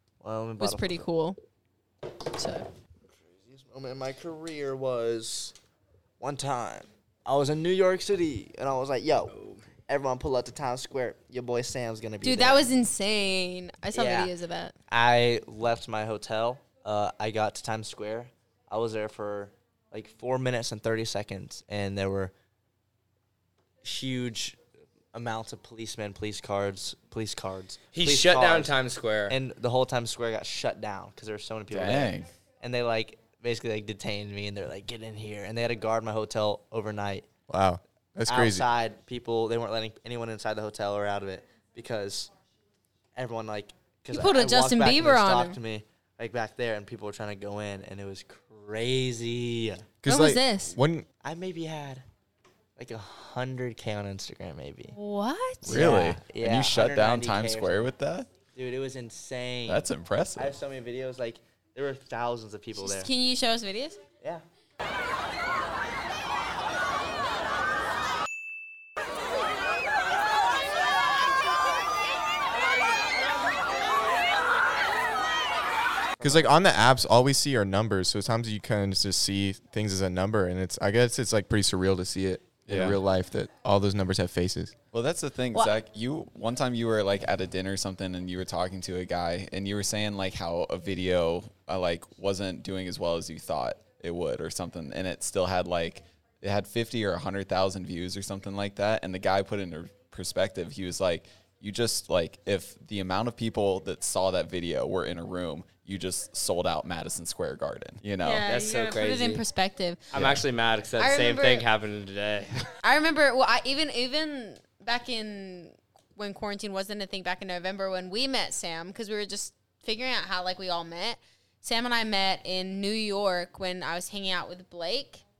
Well, let me was bottle- pretty cool. So moment in my career was one time I was in New York City and I was like, yo, everyone pull up to Times Square. Your boy Sam's gonna be Dude, there. that was insane. I saw Yeah. videos of that. I left my hotel. Uh, I got to Times Square. I was there for like four minutes and thirty seconds, and there were huge amounts of policemen, police cards, police cards. He police shut down cars. Times Square. and the whole Times Square got shut down because there were so many people. there. Dang. and they like basically like detained me, and they're like, "Get in here!" And they had to guard my hotel overnight. Wow. That's crazy. Outside, people they weren't letting anyone inside the hotel or out of it because everyone like because You put a Justin Bieber on him. Stopped me like back there, and people were trying to go in, and it was crazy. 'Cause, What was like, this? When I maybe had like a hundred k on Instagram, maybe. What? Really? Yeah, And you shut down 190K Times or Square with that? Dude, it was insane. That's I have impressive. so many videos. Like there were thousands of people there. Can you show us videos? Yeah. Because like on the apps, all we see are numbers. So sometimes you kind of just see things as a number, and it's I guess it's like pretty surreal to see it Yeah. in real life that all those numbers have faces. Well, that's the thing, Well- Zach. You one time you were like at a dinner or something, and you were talking to a guy, and you were saying like how a video uh, like wasn't doing as well as you thought it would, or something, and it still had like it had fifty or hundred thousand views or something like that. And the guy put it into perspective. He was like, "You just like if the amount of people that saw that video were in a room, you just sold out Madison Square Garden." You Oh, know, Yeah, that's you so gotta Put it in crazy. perspective. I'm actually mad because that I same remember- thing happened today. I remember. Well, I even even back in when quarantine wasn't a thing back in November when we met Sam because we were just figuring out how like we all met. Sam and I met in New York when I was hanging out with Blake.